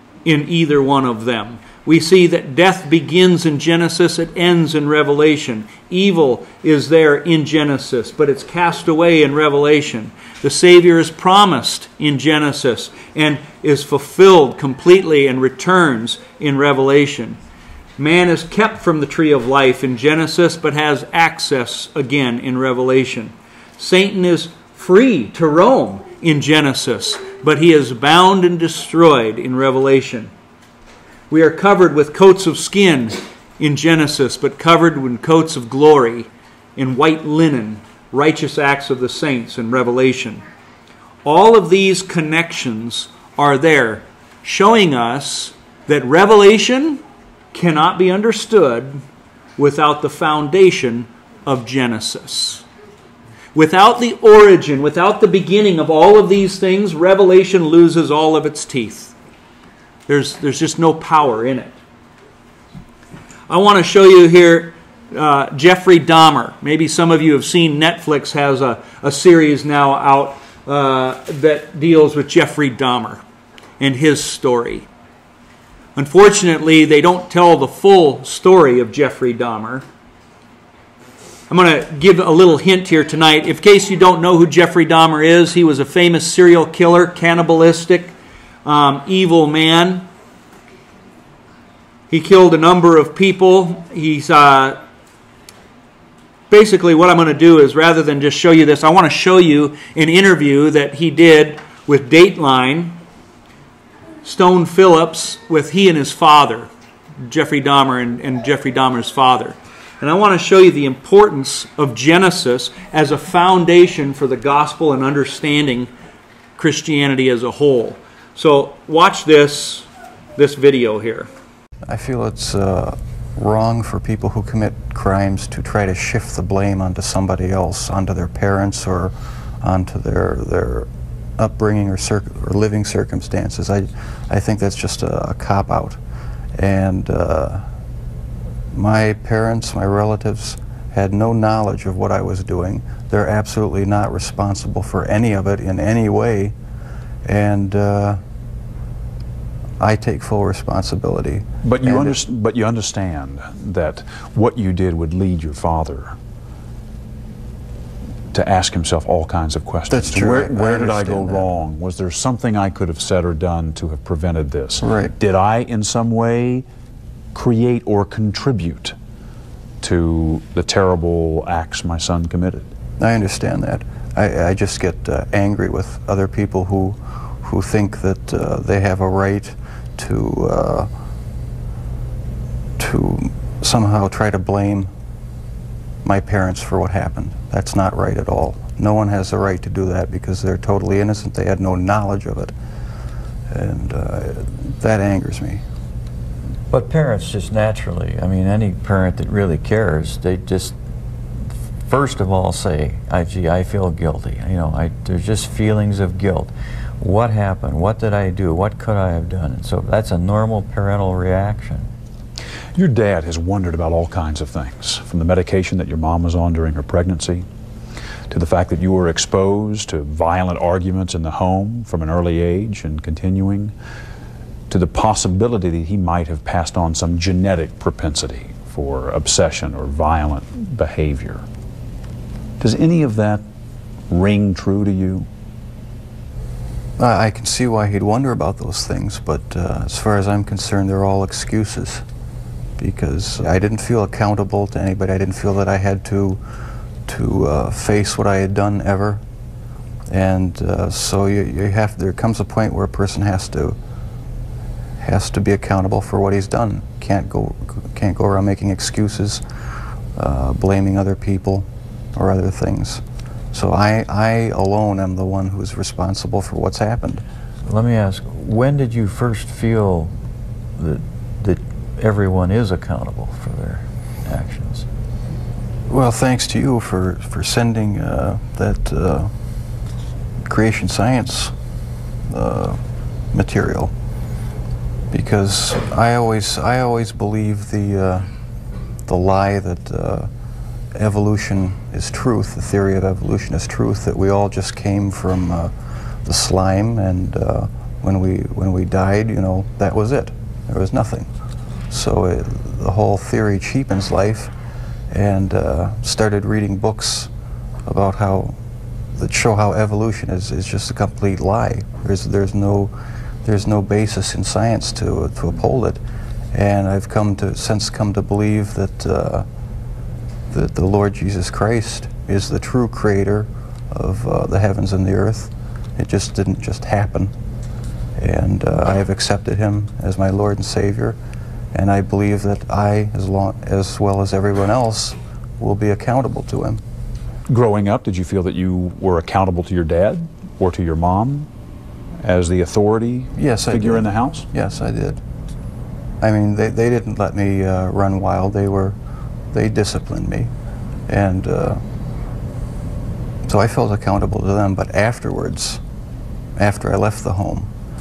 in either one of them. We see that death begins in Genesis, it ends in Revelation. Evil is there in Genesis, but it's cast away in Revelation. The Savior is promised in Genesis and is fulfilled completely and returns in Revelation. Man is kept from the tree of life in Genesis, but has access again in Revelation. Satan is free to roam in Genesis, but he is bound and destroyed in Revelation. We are covered with coats of skin in Genesis, but covered with coats of glory in white linen, righteous acts of the saints in Revelation. All of these connections are there, showing us that Revelation cannot be understood without the foundation of Genesis. Without the origin, without the beginning of all of these things, Revelation loses all of its teeth. There's, there's just no power in it. I want to show you here uh, Jeffrey Dahmer. Maybe some of you have seen Netflix has a, a series now out uh, that deals with Jeffrey Dahmer and his story. Unfortunately, they don't tell the full story of Jeffrey Dahmer. I'm going to give a little hint here tonight. In case you don't know who Jeffrey Dahmer is, he was a famous serial killer, cannibalistic, um, evil man. He killed a number of people. He's uh, basically what I'm going to do is rather than just show you this, I want to show you an interview that he did with Dateline, Stone Phillips, with he and his father, Jeffrey Dahmer and, and Jeffrey Dahmer's father. And I want to show you the importance of Genesis as a foundation for the gospel and understanding Christianity as a whole. So, watch this this video here. I feel it's uh, wrong for people who commit crimes to try to shift the blame onto somebody else, onto their parents or onto their their upbringing or, or living circumstances. I I think that's just a, a cop out, and uh, my parents, my relatives, had no knowledge of what I was doing. They're absolutely not responsible for any of it in any way, and. Uh, I take full responsibility. But you, but you understand that what you did would lead your father to ask himself all kinds of questions. That's true. Where, where I did I go that. wrong? Was there something I could have said or done to have prevented this? Right. Did I, in some way, create or contribute to the terrible acts my son committed? I understand that. I, I just get uh, angry with other people who, who think that uh, they have a right to uh, to somehow try to blame my parents for what happened. That's not right at all. No one has the right to do that because they're totally innocent. They had no knowledge of it. And uh, that angers me. But parents just naturally, I mean, any parent that really cares, they just first of all say, I, gee, I feel guilty. You know, I, there's just feelings of guilt. What happened? What did I do? What could I have done? And so that's a normal parental reaction. Your dad has wondered about all kinds of things, from the medication that your mom was on during her pregnancy, to the fact that you were exposed to violent arguments in the home from an early age and continuing, to the possibility that he might have passed on some genetic propensity for obsession or violent behavior. Does any of that ring true to you? I can see why he'd wonder about those things, but uh, as far as I'm concerned, they're all excuses because I didn't feel accountable to anybody. I didn't feel that I had to to uh, face what I had done ever, and uh, so you, you have there comes a point where a person has to has to be accountable for what he's done. Can't go can't go around making excuses, uh, blaming other people or other things. So I, I alone am the one who's responsible for what's happened. Let me ask, when did you first feel that, that everyone is accountable for their actions? Well, thanks to you for, for sending uh, that uh, creation science uh, material because I always I always believe the uh, the lie that uh, evolution is truth, the theory of evolution is truth, that we all just came from uh, the slime and uh, when, we, when we died, you know, that was it. There was nothing. So it, the whole theory cheapens life and uh, started reading books about how, that show how evolution is, is just a complete lie. There's, there's, no, there's no basis in science to, to uphold it. And I've come to, since come to believe that uh, that the Lord Jesus Christ is the true creator of uh, the heavens and the earth. It just didn't just happen. And uh, I have accepted him as my Lord and Savior. And I believe that I, as, long, as well as everyone else, will be accountable to him. Growing up, did you feel that you were accountable to your dad or to your mom as the authority yes, figure in the house? Yes, I did. I mean, they, they didn't let me uh, run wild. They were they disciplined me. And uh, so I felt accountable to them. But afterwards, after I left the home,